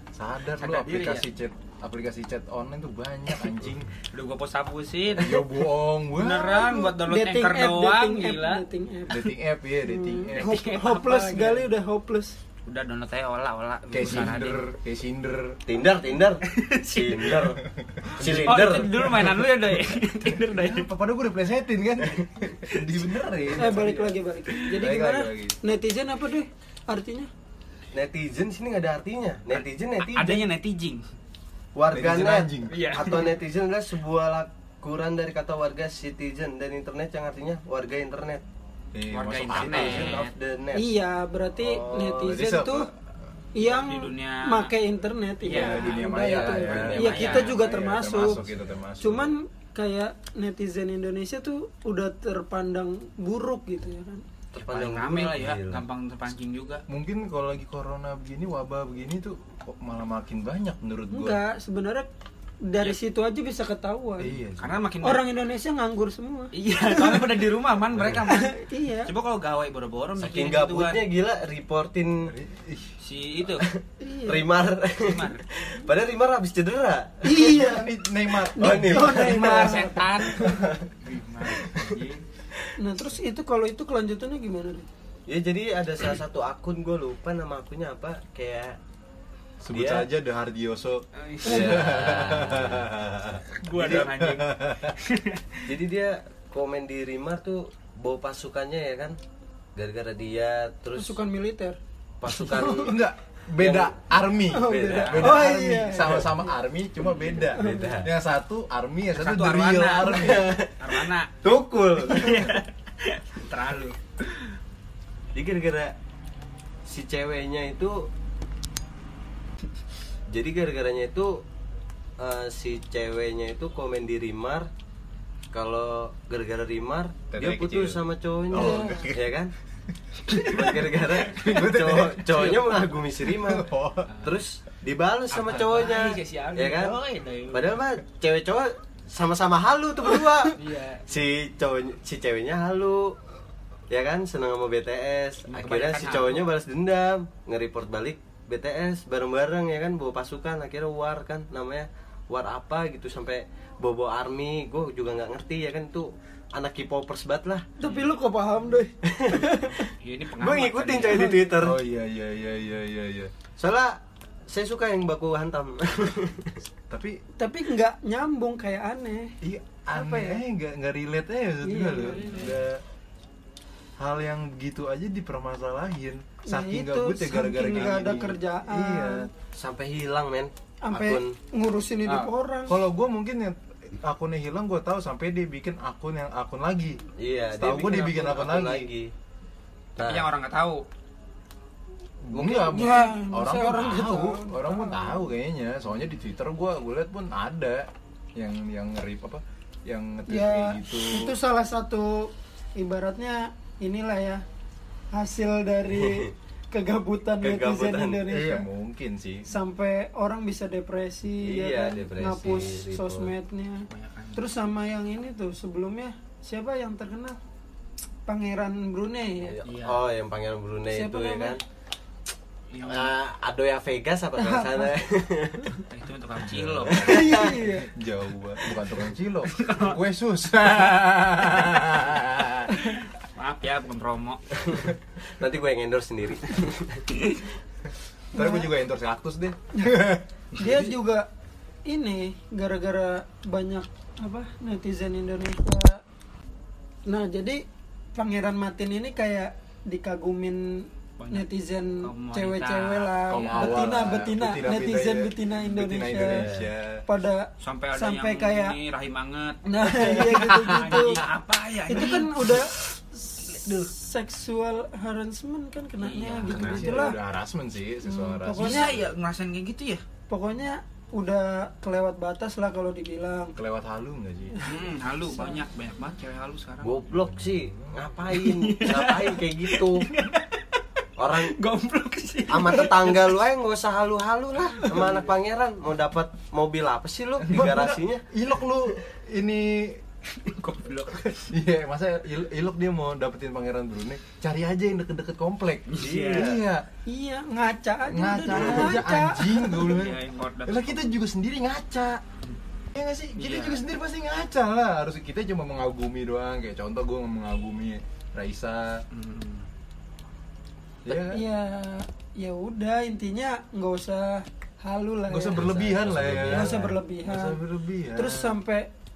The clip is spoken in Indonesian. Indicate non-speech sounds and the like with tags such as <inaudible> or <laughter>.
Sadar lu Sadar diri aplikasi chat aplikasi chat online tuh banyak anjing. <laughs> Udah gua post hapusin. Ya bohong gua. Beneran buat download Dating Anchor app, doang dating app, gila. dating app. Dating app ya, dating app. Hop- Dating app hopeless gali lagi? udah hopeless. Udah download aja olah olah. Kayak deh. kayak Cinder. Tinder, Tinder, <laughs> Tinder, Oh, Silinder. itu dulu mainan lu ya, Doi. <laughs> Tinder, Doi. <laughs> Padahal gue udah plesetin kan. Dibenerin. Eh balik lagi balik. Jadi Balik gimana? lagi. Netizen apa deh artinya? Netizen sini nggak ada artinya. Netizen netizen. Adanya netizen. warganet. Iya. atau netizen adalah sebuah lakuran dari kata warga citizen dan internet yang artinya warga internet. Eh, Warga masuk internet. akal. Citizen of the net. Iya, berarti Oh, netizen tuh yang Di dunia- make internet Iya, ya. dunia maya itu. ya. Iya, Dunia kita maya. juga Iya, termasuk. termasuk kita termasuk. Cuman kayak netizen Indonesia tuh udah terpandang buruk gitu ya kan. Terpandang rame lah ya, gila. gampang terpancing juga. mungkin kalau lagi corona begini wabah begini tuh kok malah makin banyak menurut gua Enggak, sebenarnya dari situ aja bisa ketahuan. iya sih. Karena makin Orang Indonesia nganggur semua. Iya, soalnya pada di rumah man mereka man. <laughs> iya. Coba kalau gawe boro-boro Saking mikirin gabutnya gila reportin si itu Iya. Rimar. Rimar. <laughs> Padahal Rimar habis cedera. Iya. <laughs> ini Neymar Oh. Oh, Neymar. setan. Rimar. anjing. Nah, terus itu kalau itu kelanjutannya gimana? Ya jadi ada salah satu akun gue lupa nama akunnya apa kayak sebut Dia- saja The Hardioso Iya. Gua dong anjing. <laughs> Jadi dia komen di Rimar tuh bawa pasukannya ya kan. Gara-gara dia terus Pasukan militer. pasukan <laughs> enggak beda army Oh, beda. beda Oh, army iya. sama-sama army cuma beda Beda. yang satu army yang satu, Satu the real Arwana. army <laughs> Arwana. tukul. Terlalu. Jadi gara-gara si ceweknya itu jadi gara-garanya itu eh, si ceweknya itu komen di Rimar kalau gara-gara Rimar dia Tetenya putus kecil. sama cowoknya. Oh, ya kan? <laughs> Gara-gara cowok cowoknya mengagumi si Rima <laughs> Oh. terus dibalas sama cowoknya. Ya kan? Doi, doi. padahal mah cewek cowok sama-sama halu tuh berdua. <laughs> Iya. si cowok si ceweknya halu. Ya kan? Seneng sama BTS akhirnya si cowoknya balas dendam nge-report balik BTS bareng-bareng ya kan bawa pasukan akhirnya war kan namanya war apa gitu sampai bobo army gue juga nggak ngerti ya kan tuh anak K-popers banget lah Tapi lu kok paham deh. <laughs> Ya, ini gue pengamat ngikutin kan coy ya. di Twitter Oh iya iya iya iya iya iya. soalnya saya suka yang baku hantam <laughs> Tapi Tapi nggak nyambung kayak aneh. iya Apa ya? aneh nggak nggak relate aja maksud Iya, gue loh. Hal yang gitu aja dipermasalahin. Nah, itu, gabut ya gara-gara saking kayak nggak ada gini. kerjaan. Iya. sampai hilang men Sampai akun ngurusin hidup Ah, orang. Kalau gue mungkin yang akunnya hilang gue tahu sampai dia bikin akun yang akun lagi. iya Setahu gua dia bikin akun lagi. Tapi Nah, yang orang nggak tahu. Mungkin Ya, masa orang pun orang tahu, tahu. orang pun tahu kayaknya. Soalnya di Twitter gue gue liat pun ada yang yang ngerip apa yang nge-tweet ya kayak gitu. itu salah satu ibaratnya inilah ya hasil dari <laughs> kegabutan, netizen. Indonesia Iya mungkin sih. sampai orang bisa depresi Iya, ya kan depresi, ngapus report. sosmednya terus sama yang ini tuh sebelumnya siapa yang terkenal Pangeran Brunei ya Iya. oh yang pangeran Brunei Siapa itu ya kan Yang Ah, Adoya Vegas apa nggak salah <laughs> itu tukang cilok. iya Jauh banget. bukan tukang cilok, <laughs> kue sus. Ya, bukan promo. <laughs> nanti gue yang endorse sendiri <laughs> Ntar gue juga endorse kaktus deh. <laughs> dia juga ini gara-gara banyak apa netizen Indonesia nah jadi Pangeran Matin ini kayak dikagumin Banyak netizen cewek-cewek lah betina lah, betina betina-betina netizen ya. betina Indonesia, Betina Indonesia. pada Sampai ada sampai yang kayak ini rahim anget. nah iya gitu-gitu Anjing, apa ya itu kan udah seksual harassment kan kenanya Iya, gitu sih gitulah udah harassment sih sesuai Hmm, harassment. pokoknya- ya ngerasain kayak gitu ya? pokoknya udah kelewat batas lah kalau dibilang kelewat halu nggak sih? Hmm, halu banyak banyak banget cewek halu sekarang. goblok sih ngapain ngapain kayak gitu orang Goblok sih. sama tetangga lu aja nggak usah halu-halu lah sama anak pangeran mau dapat mobil apa sih lu di garasinya Ilok lu ini <laughs> Goblok. Iya, masa il- ilok dia mau dapetin pangeran Brunei, cari aja yang deket-deket komplek. Iya. Iya. iya ngaca aja Ngaca udah dulu aja ngaca. anjing gue bilang. Iya, Lah kita juga sendiri ngaca. Ya nggak sih? Kita Iya. juga sendiri pasti ngaca lah. Harus kita cuma mengagumi doang. Kayak contoh gue mengagumi Raisa. Hmm. Iya kan? Ya udah intinya nggak usah halu lah. Gak usah ya. berlebihan Nggak lah ya. Nggak usah berlebihan. Nggak usah berlebihan. Terus sampai